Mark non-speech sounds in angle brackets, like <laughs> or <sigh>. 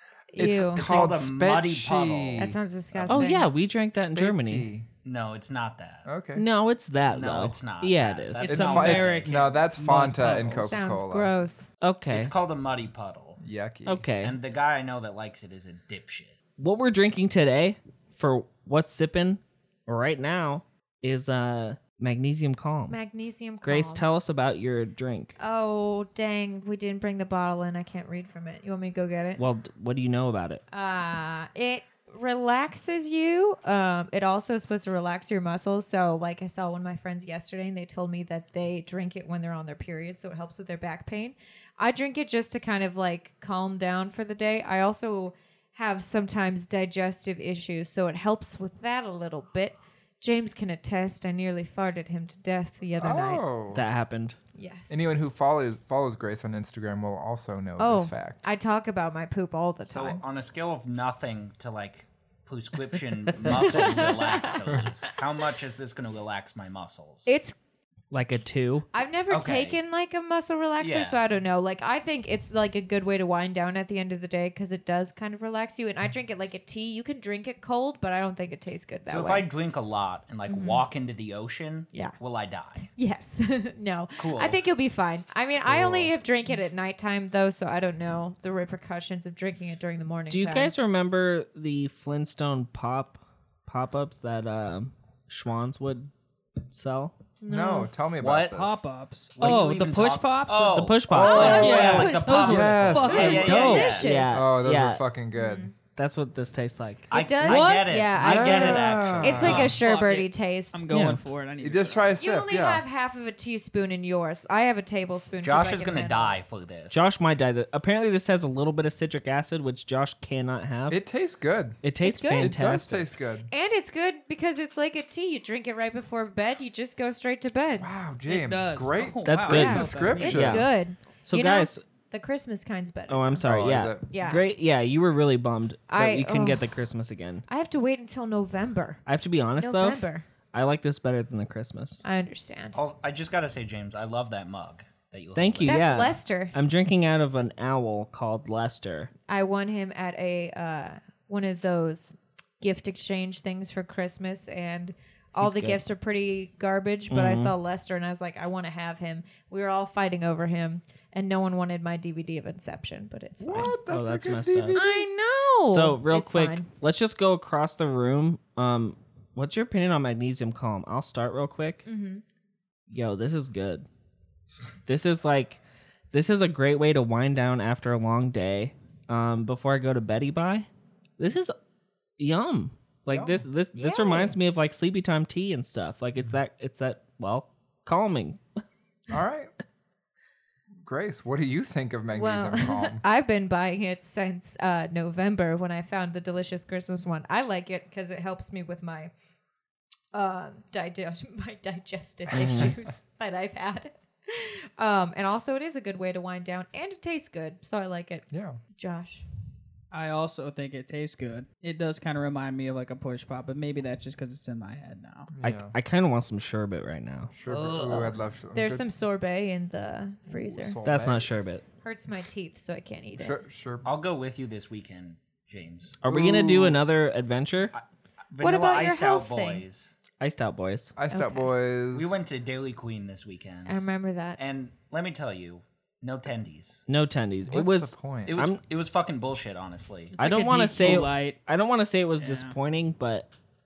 Ew. It's called It's called a muddy Spetschi. puddle. that sounds disgusting. Oh, yeah. We drank that in Germany. Fancy. No, it's not that. Okay. No, it's that, No, though. it's not. Yeah, it That- is. that's- It's It's some fi- it's- Merrick. no, that's Fanta and Coca Cola. Sounds gross. okay. It's called a muddy puddle. Yucky. okay. And the guy I know that likes it is a dipshit. what we're drinking today for what's sipping right now is uh Magnesium Calm. Magnesium. Grace, calm. tell us about your drink. Oh dang, we didn't bring the bottle in. I can't read from it. You want me to go get it? Well, d- what do you know about it? Uh it relaxes you. Um it also is supposed to relax your muscles. So like I saw one of my friends yesterday and they told me that they drink it when they're on their period, so it helps with their back pain. I drink it just to kind of like calm down for the day. I also have sometimes digestive issues, so it helps with that a little bit. James can attest I nearly farted him to death the other night. Oh. That happened. Yes. Anyone who follows follows Grace on Instagram will also know oh, this fact. I talk about my poop all the So time. on a scale of nothing to like <laughs> prescription muscle relaxers, how much is this going to relax my muscles? It's Like a two. I've never Okay. taken like a muscle relaxer, Yeah. so I don't know. Like I think it's like a good way to wind down at the end of the day because it does kind of relax you. And I drink it like a tea. You can drink it cold, but I don't think it tastes good that so if way. Mm-hmm. I drink a lot and like walk into the ocean, Yeah. will I die? <laughs> yes, <laughs> no. Cool. I think you'll be fine. I mean, I only Cool. have drank it at nighttime though, so I don't know the repercussions of drinking it during the morning. Do you time. guys remember the Flintstone pop pop ups that uh, Schwans would sell? no. tell me about What? this. Pop ups. What are you Oh, the even push talk- pops. Oh. The push pops. Oh, yeah, yeah, like push- the those popsicle. are, Yes. fuck, those Yeah, are yeah, yeah. delicious. Yeah. Oh, those Yeah. are fucking good. Mm. That's what this tastes like. I, It does- I What? get it. Yeah, I I- get it. Yeah. Actually, It's like Oh, a fuck sherbety it. taste. I'm going Yeah. for it. I need You to just try a sip. you only yeah. have half of a teaspoon in yours. I have a tablespoon. 'cause I Josh is going can to handle it. die for this. Josh might die. The- Apparently, this has a little bit of citric acid, which Josh cannot have. It, it tastes good. tastes good. It It does fantastic. taste good. And it's good because it's like a tea. You drink it right before bed. You just go straight to bed. Wow, It James, does. great. Oh, That's wow. good. I didn't know that. Description. It's Yeah. good. So, You know, guys, the Christmas kind's better. oh, I'm sorry. Oh, is yeah, it? Yeah. Great. Yeah, you were really bummed that I- you couldn't ugh. get the Christmas again. I have to wait until November. I have to be honest though. November. I like this better than the Christmas. I understand. Oh, Also, I just got to say, James, I love that mug that you. Thank you. That's yeah. Lester. I'm drinking out of an owl called Lester. I won him at a uh, one of those gift exchange things for Christmas, and all He's the good. Mm-hmm. gifts are pretty garbage. But I saw Lester, and I was like, I want to have him. We were all fighting over him, and no one wanted my DVD of Inception, but it's fine. What? That's, Oh, that's a good messed up. DVD. I know. So real It's quick, fine. let's just go across the room. Um, what's your opinion on magnesium calm? I'll start real quick. Mm-hmm. Yo, this is good. This is like, this is a great way to wind down after a long day. Um, before I go to Betty by, this is yum. Like this, this, this Yay. reminds me of like sleepy time tea and stuff. Like it's that, it's that. Well, calming. All right. Grace, what do you think of magnesium Well, <laughs> calm? I've been buying it since uh, November when I found the delicious Christmas one. I like it because it helps me with my uh, digest <laughs> my <laughs> digestive issues that I've had. Um, and also, it is a good way to wind down, and it tastes good, so I like it. Yeah. Josh, I also think it tastes good. It does kind of remind me of like a push pop, but maybe that's just because it's in my head now. I, I kind of want some sherbet right now. Sure. Ooh, I'd love to. there's some sorbet in the freezer. That's not sherbet. Hurts my teeth, so I can't eat it. Sure. sure. I'll go with you this weekend, James. Are we gonna do another adventure? What Vanilla about your Iced health Out thing? Boys. Iced out, boys. Iced Out Okay. Boys. We went to Daily Queen this weekend, I remember that. and let me tell you, no tendies. No tendies. What's it was. the point? It was I'm- it was fucking bullshit, honestly. I like don't a want to deep say blue light. I don't want to say it was disappointing, but